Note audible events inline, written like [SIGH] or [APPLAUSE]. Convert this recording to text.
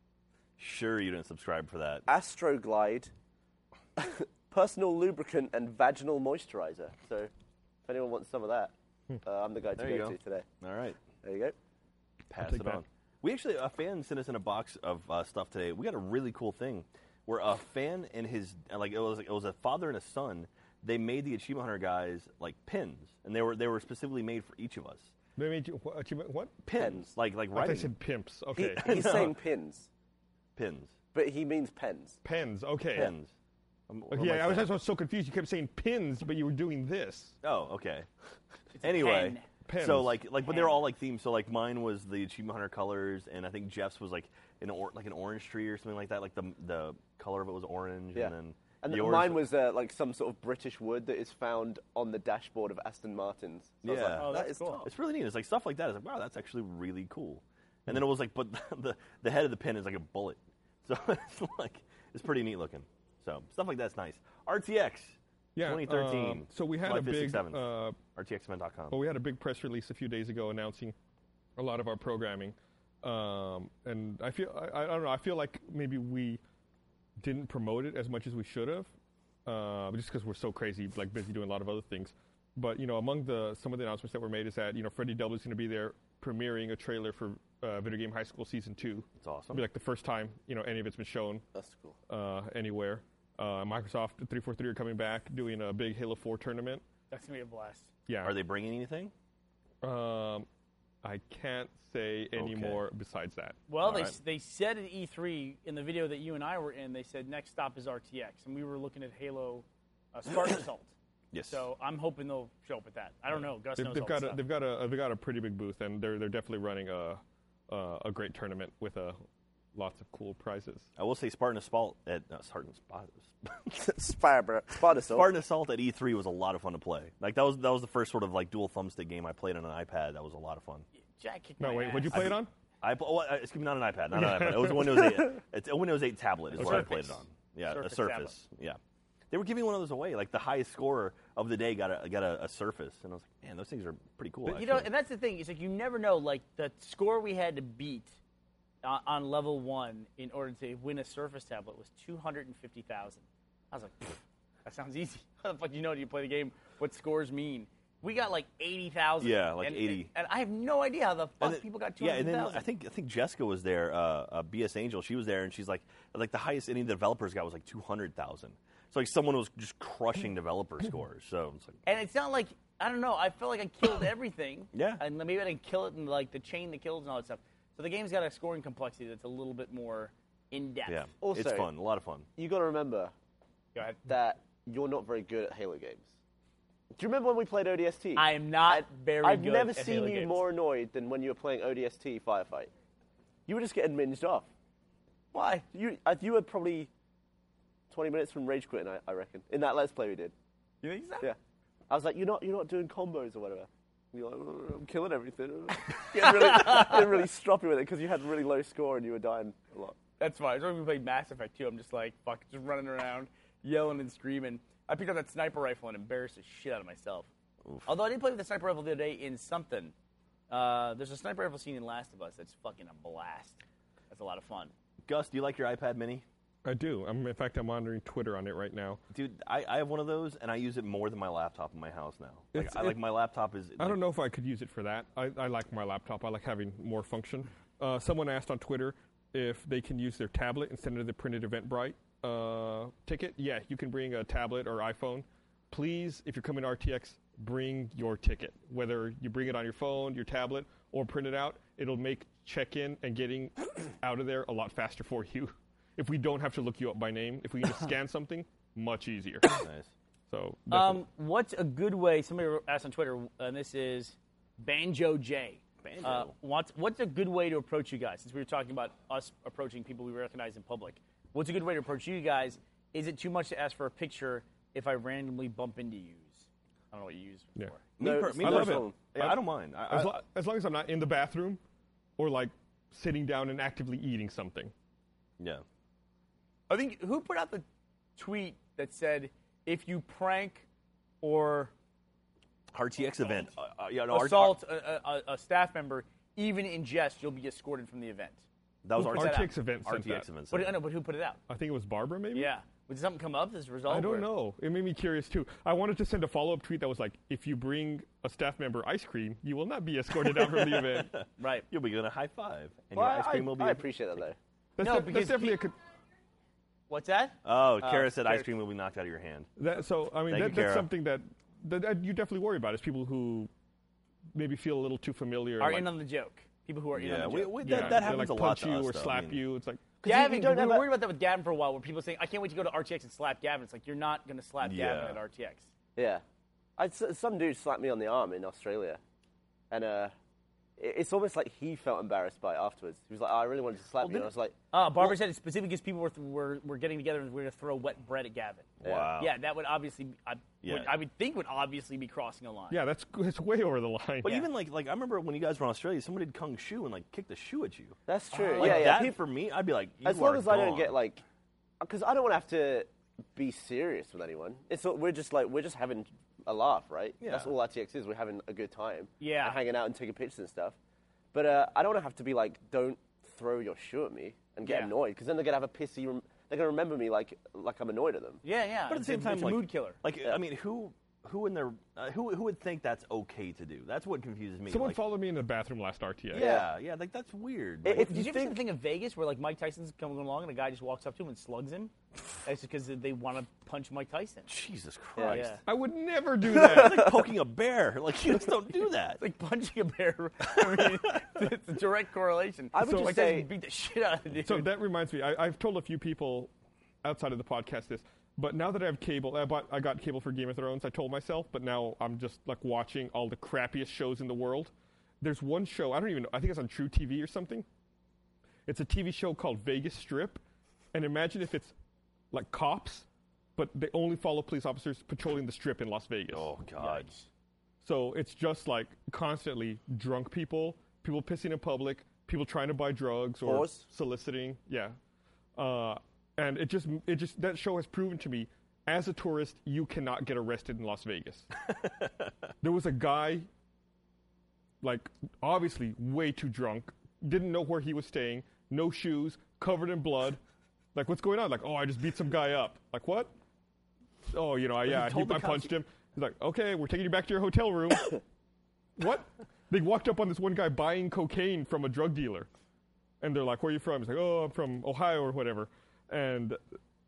Sure, you didn't subscribe for that. Astroglide, [LAUGHS] personal lubricant, and vaginal moisturizer. So, if anyone wants some of that, Hmm. uh, I'm the guy to There go, you to go. today. All right, There you go. pass take it that. on. We actually a fan sent us in a box of uh, stuff today. We got a really cool thing where a fan and his uh, like it was it was a father and a son. They made the achievement hunter guys like pins, and they were they were specifically made for each of us. They made you what? achievement- what? Pins, like like I thought writing they said pimps. He, Okay, [LAUGHS] he's saying pins, pins, but he means pens. pens. Okay. pins. Um, what Okay, am yeah, I was, saying? that's why I was so confused. You kept saying pins, but you were doing this. Oh, okay. anyway, pen. so Pens. like like but they're all like themed. So like mine was the achievement hunter colors, and I think Jeff's was like an or, like an orange tree or something like that. Like the the color of it was orange, Yeah. and then And yours- mine was uh, like some sort of British wood that is found on the dashboard of Aston Martins. So I was like, Yeah. Oh, that that's is [LAUGHS] cool. tough. It's really neat. It's like stuff like that. It's like wow, that's actually really cool. And then it was like, but [LAUGHS] the the head of the pin is like a bullet, [LAUGHS] so it's like it's pretty neat looking. So stuff like that's nice. RTX, Yeah, 2013. um, so we had July a 5th, big, 6th, 7th. uh, RTXmen.com. Well, we had a big press release a few days ago announcing a lot of our programming, um, and I feel I, I don't know. I feel like maybe we didn't promote it as much as we should have, uh, just because we're so crazy, like busy doing a lot of other things. But you know, among the some of the announcements that were made is that you know Freddie W is going to be there premiering a trailer for uh, Video Game High School season two. That's awesome. It'll be like the first time you know any of it's been shown That's cool. uh, anywhere. Uh, Microsoft 343 are coming back doing a big Halo 4 tournament. That's gonna be a blast. Yeah, Are they bringing anything? um, I can't say any Okay. more besides that. Well, they, right. s they said at E3 in the video that you and I were in, they said next stop is RTX, and we were looking at Halo uh, Spark Assault. Yes. So I'm hoping they'll show up with that. I don't know. Gus They've, knows they've all got the a, stuff. they've got a they've got a pretty big booth, and they're they're definitely running a uh, a great tournament with a lots of cool prizes. I will say Spartan Assault at no, Spartan Assault. Sparta. Sparta. salt. Spartan Assault at E3 was a lot of fun to play. Like that was that was the first sort of like dual thumbstick game I played on an iPad. That was a lot of fun. Jack kicked No, my wait, ass. would you play think- it on? I pl- well, uh, excuse me, not an iPad, [LAUGHS] not an iPad. It was a Windows 8. It's a Windows 8 tablet is what I played it Surface. on. Yeah, Surface a Surface. Yeah, they were giving one of those away. Like the highest scorer of the day got a got a, a Surface, and I was like, man, those things are pretty cool. But, you know, actually. and that's the thing. It's like you never know. Like the score we had to beat uh, on level one in order to win a Surface tablet was two hundred and fifty thousand. I was like, "Pfft, that sounds easy. [LAUGHS] How the fuck do you know? Do you play the game? What scores mean? We got like eighty thousand. Yeah, like and, 80. And, I have no idea how the fuck And then- people got two Yeah, hundred and then thousand. I think I think Jessica was there. Uh, uh, BS Angel, she was there, and she's like, like the highest any of the developers got was like two hundred thousand. So like someone was just crushing [LAUGHS] developer scores. So it's like, And it's not like I don't know. I feel like I [COUGHS] killed everything. Yeah. And maybe I didn't kill it in like the chain that kills and all that stuff. So the game's got a scoring complexity that's a little bit more in depth. yeah, Also- it's fun, a lot of fun. you got to remember Go ahead. that you're not very good at Halo games. Do you remember when we played ODST? I am not very I've good never at seen Halo you games. more annoyed than when you were playing ODST Firefight. You were just getting minged off. Why? You, uh, you were probably 20 minutes from rage quitting, I, I reckon. In that Let's Play we did. You think so? Yeah. I was like, you're not, you're not doing combos or whatever. And You're like, "Oh, I'm killing everything. [LAUGHS] getting really, getting [LAUGHS] really stroppy with it because you had really low score and you were dying a lot. That's fine. As long as we played Mass Effect too, I'm just like fuck, just running around, yelling and screaming. I picked up that sniper rifle and embarrassed the shit out of myself. Although I did play with the sniper rifle the other day in something. Uh, there's a sniper rifle scene in Last of Us that's fucking a blast. That's a lot of fun. Gus, do you like your iPad Mini? I do. I'm in fact I'm monitoring Twitter on it right now. Dude, I, I have one of those, and I use it more than my laptop in my house now. Like, It's- I, it- like my laptop is. I don't know if I could use it for that. I, I like my laptop. I like having more function. Uh, someone asked on Twitter if they can use their tablet instead of the printed Eventbrite uh, ticket. Yeah, you can bring a tablet or iPhone. Please, if you're coming to RTX, bring your ticket. Whether you bring it on your phone, your tablet, or print it out, it'll make check-in and getting [COUGHS] out of there a lot faster for you. If we don't have to look you up by name, if we can just scan something, much easier. Nice. So, Um, what's a good way? Somebody asked on Twitter, uh, and this is Banjo J. Banjo. Uh, what's, what's a good way to approach you guys? Since we were talking about us approaching people we recognize in public, what's a good way to approach you guys? Is it too much to ask for a picture if I randomly bump into you? I don't know what you use Yeah. for. Me, No, per- it's me not personally- a problem. Yeah, I don't mind. I, As, I- lo- as long as I'm not in the bathroom or like sitting down and actively eating something. yeah. I think who put out the tweet that said if you prank or RTX event. Uh, uh, yeah, no, R- assault a, a, a staff member, even in jest, you'll be escorted from the event. That was Who RTX, RTX event sent RTX that. event. What, sent I that. know, but who put it out? I think it was Barbara, maybe. Yeah. Did something come up as a result? I or- don't know. It made me curious too. I wanted to send a follow up tweet that was like, if you bring a staff member ice cream, you will not be escorted out from [LAUGHS] the event. Right. You'll be given a high five, and Well, your ice I, cream will be. I appreciate that though. That's, No, def- that's because definitely he- a. con- What's that? Oh, Uh, Kara said Kara- ice cream will be knocked out of your hand. That, so I Thank you, mean, that, that's Kara. something that, that that you definitely worry about is people who maybe feel a little too familiar. are like- in on the joke. People who are in Yeah, on the we, joke. we, that, yeah, that they, happens like, a lot punch to you us, or though. I slap mean, you. It's like Gavin, you don't we have were a- worried about that with Gavin for a while, where people saying, "I can't wait to go to RTX and slap Gavin." It's like you're not going to slap Yeah. Gavin at RTX. Yeah. I, s- some dude slapped me on the arm in Australia. And uh, it, it's almost like he felt embarrassed by it afterwards. He was like, "Oh, I really wanted to slap you. And I was like, Uh, Barbara said it's specifically because people were, th- were were getting together and we were going to throw wet bread at Gavin. Wow. Yeah, that would obviously, be- I, would, Oh. Yeah. I would think would obviously be crossing a line. yeah, that's it's way over the line. But even like like I remember when you guys were in Australia, someone did kung shu and like kicked the shoe at you. That's true. Oh, Like yeah, yeah. that Peop- for me, I'd be like, you as long are as I don't gone. get like, because I don't want to have to be serious with anyone. It's all- we're just like we're just having a laugh, right? That's Yeah. all RTX is. We're having a good time. Yeah. And hanging out and taking pictures and stuff. But uh, I don't want to have to be like, don't throw your shoe at me and get Yeah. annoyed because then they're gonna have a pissy. Rem- they're gonna remember me like like I'm annoyed at them. yeah, yeah. But at the same time, it's a like, mood killer. Like I mean, who who in their uh, who who would think that's okay to do? That's what confuses me. someone like, followed me in the bathroom last RTA. Yeah, yeah, like that's weird. Like, if Did you you, ever see the think- thing in Vegas where like Mike Tyson's coming along and a guy just walks up to him and slugs him? That's because they want to punch Mike Tyson. Jesus Christ! Yeah. I would never [LAUGHS] do that. It's like poking a bear. [LAUGHS] Like you just don't do [LAUGHS] that. It's like punching a bear. [LAUGHS] I mean, it's a direct correlation. I would so just Mike say- Tyson beat the shit out of the dude. so that reminds me, I, I've told a few people outside of the podcast this, but now that I have cable, I bought I got cable for Game of Thrones. I told myself, but now I'm just like watching all the crappiest shows in the world. There's one show I don't even know. I think it's on True TV or something. It's a TV show called Vegas Strip, and imagine if it's like cops, but they only follow police officers patrolling the strip in Las Vegas. Oh God! So it's just like constantly drunk people, people pissing in public, people trying to buy drugs or Whores. soliciting. Yeah, uh, and it just it just that show has proven to me, as a tourist, you cannot get arrested in Las Vegas. there was a guy, like obviously way too drunk, didn't know where he was staying, no shoes, covered in blood. Like what's going on? Like oh, I just beat some guy up. Like what? Oh, you know, I, yeah, he- told the I cops punched him. He's like, okay, we're taking you back to your hotel room. [COUGHS] what? They walked up on this one guy buying cocaine from a drug dealer. And they're like, where are you from? He's like, oh, I'm from Ohio or whatever. And